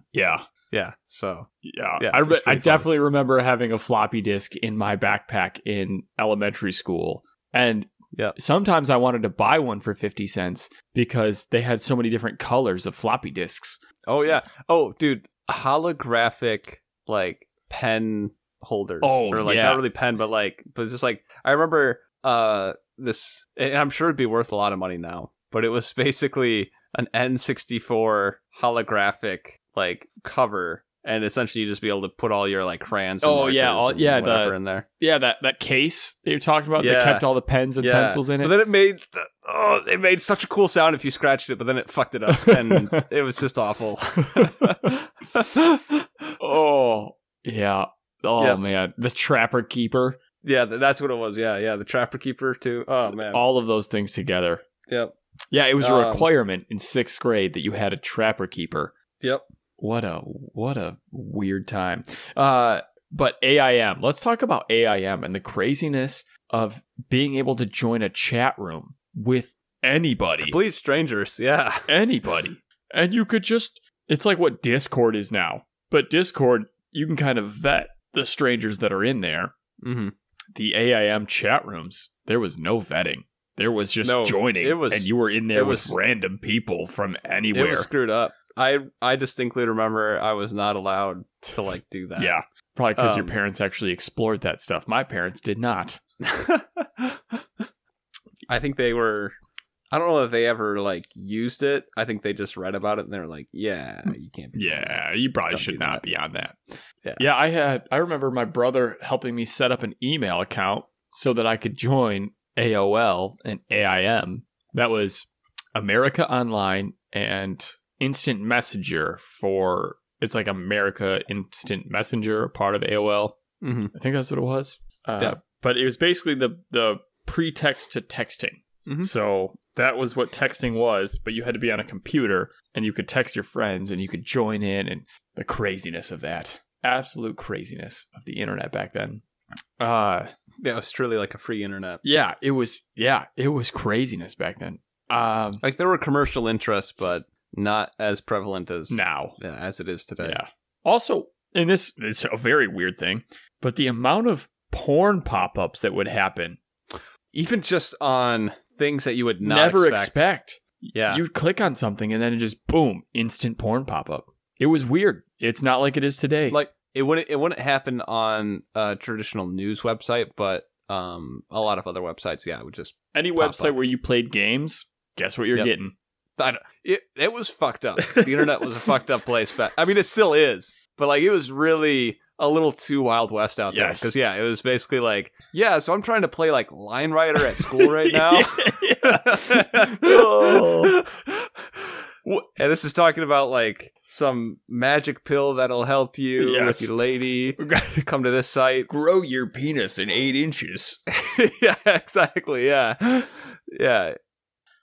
Yeah, Yeah. So yeah. Yeah, I, re- it's I pretty fun. definitely remember having a floppy disk in my backpack in elementary school, and Yeah. sometimes I wanted to buy one for fifty cents because they had so many different colors of floppy disks. oh yeah. Oh dude, holographic like pen holders. Oh, or like yeah. not really pen, but like but it's just like I remember uh this and I'm sure it'd be worth a lot of money now, but it was basically an N sixty four holographic like cover and essentially you just be able to put all your like crayons and Oh, yeah, markers all- and yeah, the- whatever in there. Yeah, that that case that you're talking about that Yeah. kept all the pens and Yeah. pencils in it. But then it made oh, it made such a cool sound if you scratched it, but then it fucked it up, and it was just awful. oh yeah. Oh Yeah. man, the Trapper Keeper, yeah, th- that's what it was. Yeah, yeah, the Trapper Keeper too. Oh man. all of those things together. Yep. Yeah, it was a Um, requirement in sixth grade that you had a Trapper Keeper. Yep. What a what a weird time. Uh, but AIM. Let's talk about AIM and the craziness of being able to join a chat room with anybody. Complete strangers. Yeah. anybody. And you could just, it's like what Discord is now. But Discord, you can kind of vet the strangers that are in there. Mm-hmm. The AIM chat rooms, there was no vetting. There was just No, joining. it was- and you were in there it with was- random people from It anywhere. was screwed up. I I distinctly remember I was not allowed to like do that. yeah. Probably because your Um, parents actually explored that stuff. My parents did not. I think they were. I don't know that they ever like used it. I think they just read about it and they were like, "Yeah, you can't." do that. Yeah, you probably Don't should do not that. be on that. Yeah. yeah, I had I remember my brother helping me set up an email account so that I could join AOL and AIM. That was America Online and Instant Messenger for it's like America Instant Messenger, a part of AOL. Mm-hmm. I think that's what it was. Uh, Yeah. But it was basically the the pretext to texting. Mhm. So that was what texting was, but you had to be on a computer and you could text your friends and you could join in and the craziness of that. Absolute craziness of the internet back then. Uh Yeah, it was truly like a free internet. yeah, it was yeah, it was craziness back then. Um Like there were commercial interests, but not as prevalent as now. yeah, as it is today. Yeah. Also, and this is a very weird thing, but the amount of porn pop ups that would happen even just on things that you would not Never Yeah, You'd click on something and then it just boom, instant porn pop up. It was weird. It's not like it is today. like it wouldn't it wouldn't happen on a traditional news website, but um, a lot of other websites, yeah, it would just any pop website up. where you played games, guess what you're Yep. getting? I don't, it it was fucked up. The internet was a fucked up place. Back, I mean, it still is, but like it was really a little too wild west out Yes. there. Because yeah, it was basically like yeah. So I'm trying to play like Line Rider at school right now. Oh. Wh- and this is talking about like some magic pill that'll help you Yes. with your lady. Come to this site. Grow your penis in eight inches. yeah, exactly. Yeah, yeah.